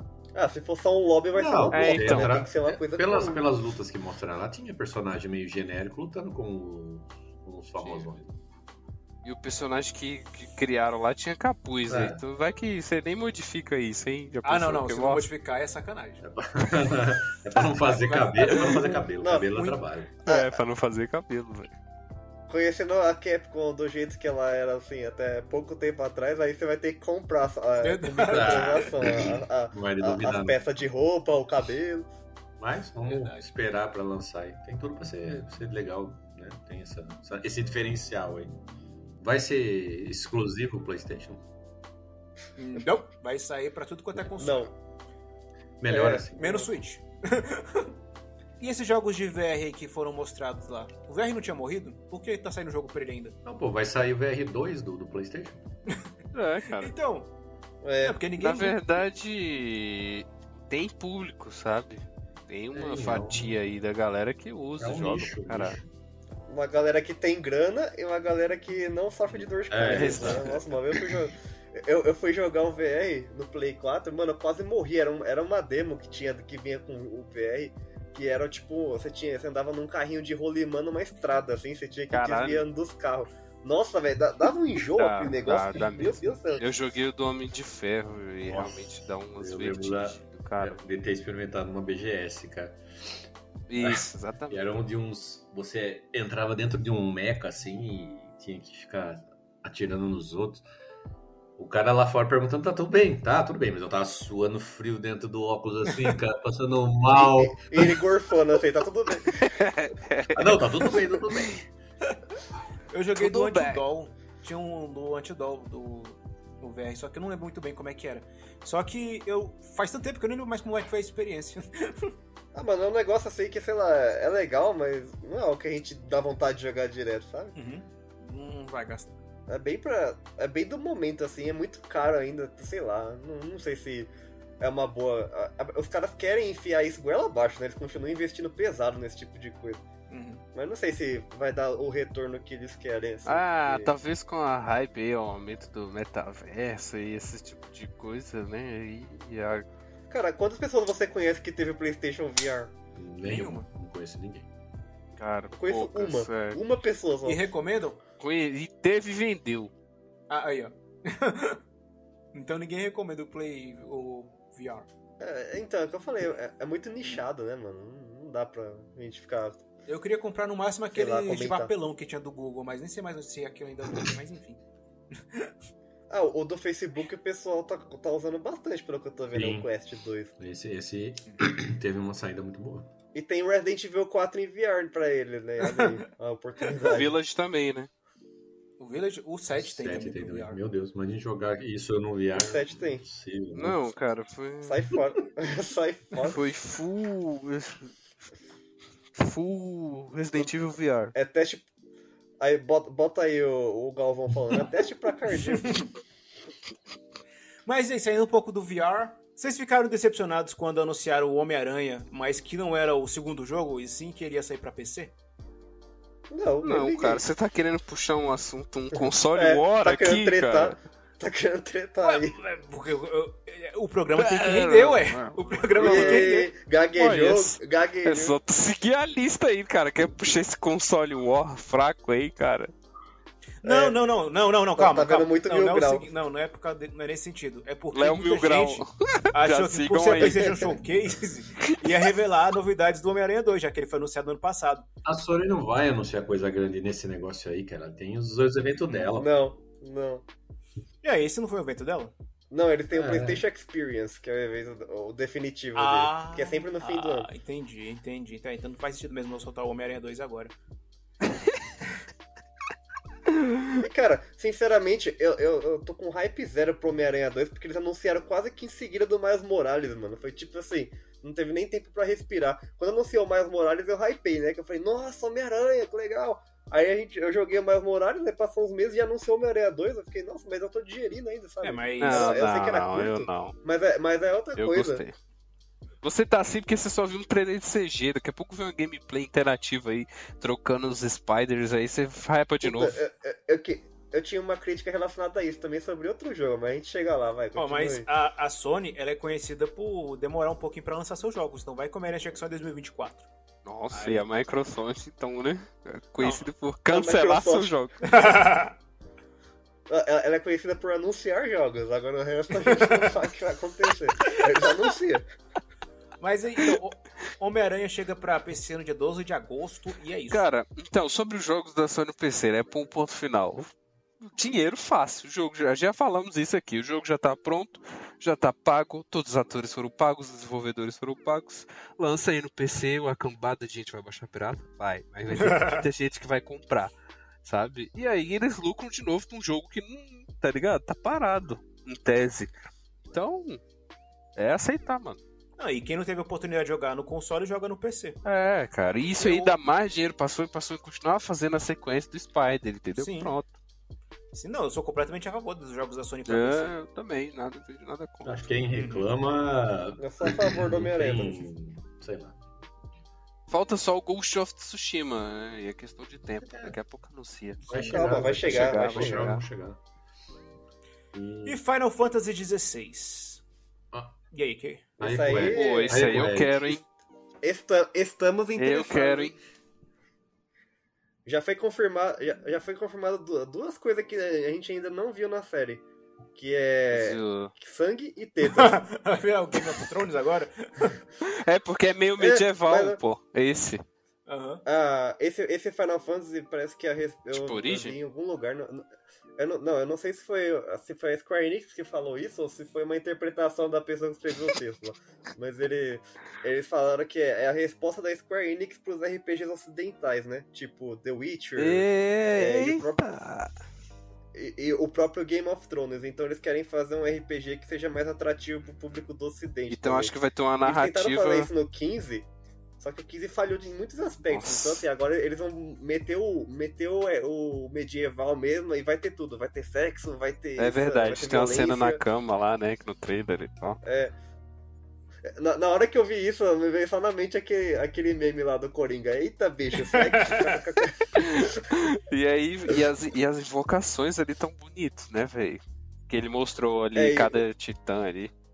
Ah, se for só um lobby, vai ser um Não, lobby. é, né? então. Tem que ser uma coisa pelas, com- pelas lutas que mostraram lá, tinha personagem meio genérico lutando com, com os famosos. E o personagem que, que criaram lá tinha capuz, É. né? Então vai que você nem modifica isso, hein? Já Ah, não, pensou não. que Se mó- não modificar é sacanagem. é pra não fazer cabelo, é pra não fazer cabelo. Não, cabelo muito- é trabalho. É, pra não fazer cabelo, velho. Conhecendo a Capcom do jeito que ela era, assim, até pouco tempo atrás, aí você vai ter que comprar a, Verdade. microtransação, a- a- Não vai a- duvidar. as peças É de roupa, o cabelo. Mas vamos Verdade. esperar pra lançar aí. Tem tudo pra ser, pra ser legal, né? Tem essa, essa- esse diferencial aí. Vai ser exclusivo o PlayStation? Não, vai sair pra tudo quanto é console. Não, Melhor É. assim. Menos Switch. e esses jogos de VR que foram mostrados lá? O VR não tinha morrido? Por que tá saindo jogo pra ele ainda? Não, pô, vai sair o VR2 do, do PlayStation? É, cara. Então, é, é porque ninguém. Na verdade, tem público, sabe? Tem uma Tem, é um- fatia aí da galera que usa, É um joga nicho, pra caralho. uma galera que tem grana e uma galera que não sofre de dor de É, cabeça. exato. né? Nossa, uma vez eu fui, jo- eu, eu fui jogar o VR no Play 4, mano, eu quase morri. Era, um- era uma demo que tinha que vinha com o VR. Que era tipo, você tinha, você andava num carrinho de rolimã numa estrada, assim, você tinha que ir Caralho. desviando dos carros. Nossa, velho, dá- dava um enjoo Dá, aquele negócio. dá, que- tá, dá meu mesmo. Deus do céu. Eu joguei o do Homem de Ferro e Nossa, realmente dá umas eu lembro vertigens do cara. De ter experimentado uma BGS, cara. Isso, E exatamente. era um de uns. Você entrava dentro de um meca assim e tinha que ficar atirando nos outros. O cara lá fora perguntando: tá tudo bem, tá tudo bem, mas eu tava suando frio dentro do óculos assim, cara, passando mal. E ele gorfando assim, tá tudo bem. Ah, não, tá tudo bem, tá tudo bem. Eu joguei Tudo do bem. Antidoll. Tinha um do Antidoll do, do VR, só que eu não lembro muito bem como é que era. Só que eu. Faz tanto tempo que eu nem lembro mais como é que foi a experiência. Ah, mano, é um negócio assim que, sei lá, é legal, mas não é o que a gente dá vontade de jogar direto, sabe? Uhum. Não vai gastar. É bem pra. É bem do momento, assim, é muito caro ainda, sei lá, não, não sei se é uma boa. a- a- Os caras querem enfiar isso goela abaixo, né? Eles continuam investindo pesado nesse tipo de coisa. Uhum. Mas não sei se vai dar o retorno que eles querem, assim. Ah, porque- talvez com a hype aí, o aumento do metaverso e esse tipo de coisa, né? E, e a... Cara, quantas pessoas você conhece que teve o PlayStation VR? Nenhuma. Não conheço ninguém. Cara, Eu conheço poucas, uma. é. Uma pessoa só. E recomendam? Conhe- E teve e vendeu. Ah, aí, ó. então ninguém recomenda o Play o VR. É, então, é o que eu falei, é, é muito nichado, né, mano? Não- Não dá pra gente ficar. Eu queria comprar no máximo Sei aquele lá, de comentar. papelão que tinha do Google, mas nem sei mais se aquilo ainda tem, mas enfim. Ah, o do Facebook o pessoal tá, tá usando bastante, pelo que eu tô vendo, é Sim. o Quest 2. Esse, esse teve uma saída muito boa. E tem Resident Evil 4 em VR pra ele, né? Olha aí, a oportunidade. Village também, né? O Village, o 7 tem Sete também tem pro também. VR. Meu Deus, imagina jogar isso eu não VR. Sete tem. Sim, Não, cara, foi. Sai fora. Sai fora. Foi full. Full Resident Evil VR. É teste. Aí bota, bota aí o, o Galvão falando. É teste pra cardíaco. Mas é isso, ainda um pouco do VR. Vocês ficaram decepcionados quando anunciaram o Homem-Aranha, mas que não era o segundo jogo, e sim que ele ia sair pra PC? Não, nem Não, liguei. cara, você tá querendo puxar um assunto, um console É, War tá querendo aqui, tretar. cara. Tá querendo tretar aí. É, Porque eu- eu- é, o programa tem que render, ué. O programa tem que render. Ei, Gaguejou, Olha, É gaguejou. só tu seguir a lista aí, cara. Quer puxar esse console War fraco aí, cara? Não, não, não, não, não, não, calma. É. tá vendo calma. muito não, Mil não, é o Grau. segui- não, não é por causa de, não é nesse sentido. É porque Léo muita Mil Grau. gente achou que por sigam ser aí. PlayStation Showcase ia revelar novidades do Homem-Aranha 2, já que ele foi anunciado no ano passado. A Sony não vai anunciar coisa grande nesse negócio aí, cara. Tem os, os eventos dela. Não, não. E aí, esse não foi o evento dela? Não, ele tem o É. PlayStation Experience, que é o evento- o definitivo dele. Que é sempre no fim do ano. Ah, Entendi, entendi. Tá, então não faz sentido mesmo eu soltar o Homem-Aranha 2 agora. E, cara, sinceramente, eu, eu, eu tô com hype zero pro Homem-Aranha 2, porque eles anunciaram quase que em seguida do Miles Morales, mano. Foi tipo assim, não teve nem tempo pra respirar. Quando anunciou o Miles Morales, eu hypei, né? Que eu falei, nossa, Homem-Aranha, que legal. Aí a gente, eu joguei o Miles Morales, né? Passou uns meses e anunciou o Homem-Aranha 2. Eu fiquei, nossa, mas eu tô digerindo ainda, sabe? É, mas. Não, eu sei que era não, eu curto. não. Mas, é, mas é outra Eu coisa. gostei. Você tá assim porque você só viu um trailer de CG, daqui a pouco vem uma gameplay interativa aí, trocando os spiders aí, você hypa de Puta, é- novo. Eu, eu- eu que- eu tinha uma crítica relacionada a isso também sobre outro jogo, mas a gente chega lá, vai. Ó, continua mas aí. a, a Sony ela é conhecida por demorar um pouquinho pra lançar seus jogos, então vai comer a Jackson em 2024. Nossa, Ai. e a Microsoft então, né? é Conhecida por cancelar Microsoft. seu jogo. Ela, ela é conhecida por anunciar jogos, agora o resto a gente não sabe o que vai acontecer. Eles anunciam. Mas aí, então, o- Homem-Aranha chega pra PC no dia 12 de agosto e é isso. Cara, então, sobre os jogos da Sony PC, né? Pra um ponto final. Dinheiro fácil, o jogo já, já falamos isso aqui. O jogo já tá pronto, já tá pago, todos os atores foram pagos, os desenvolvedores foram pagos. Lança aí no PC, uma cambada de gente vai baixar pirata, vai, mas vai ter muita gente que vai comprar, sabe? E aí eles lucram de novo com um jogo que não, tá ligado? Tá parado, em tese. Então, é aceitar, mano. Não, e quem não teve oportunidade de jogar no console, joga no PC. É, cara, e isso aí Eu- dá mais dinheiro passou e passou e continuar fazendo a sequência do Spider, entendeu? Sim. Pronto. Se não, eu sou completamente a favor dos jogos da Sony pra PC. É, eu também, nada, não vejo nada contra. Acho que é quem reclama. Eu sou É a favor do Homem-Aranha. tem- Sei lá. Falta só o Ghost of Tsushima, né? E é questão de tempo. Daqui a pouco anuncia. Vai chegar, Calma, vai chegar, vai vai chegar. chegar. Vai chegar. E... E Final Fantasy XVI. Ah. E aí, que? Isso aí- é foi. Pô, esse aí eu moleque. quero, hein? Esta- estamos Eu interessados. quero, hein? Já foi confirmado, já, já foi confirmado du- duas coisas que a gente ainda não viu na série. Que é Isso. sangue e tetas. Vai virar o Game of Thrones agora? É porque é meio medieval, mas- pô. Esse. Aham. Ah, esse, esse Final Fantasy parece que a res- eu, Tipo, eu origem? li em algum lugar. não- não- eu não, não, eu não sei se foi, se foi a Square Enix que falou isso ou se foi uma interpretação da pessoa que escreveu o texto. lá. Mas ele, eles falaram que é, é a resposta da Square Enix pros RPGs ocidentais, né? Tipo The Witcher é, e o próprio- Eita! e, e o próprio Game of Thrones. Então eles querem fazer um RPG que seja mais atrativo pro público do ocidente. Então também. acho que vai ter uma Eles tentaram fazer narrativa. isso no 15, só que o 15 falhou em muitos aspectos. Nossa. Então, assim, agora eles vão meter, o, meter o, é, o medieval mesmo e vai ter tudo. Vai ter sexo, vai ter. É isso, vai verdade, ter tem uma cena na violência. cama lá, né? que No trailer e tal. na. Na hora que eu vi isso, me veio só na mente aquele, aquele meme lá do Coringa. Eita, bicho, sexo. E aí, e as, e as invocações ali tão bonitas, né, velho? Que ele mostrou ali É, e- cada titã ali.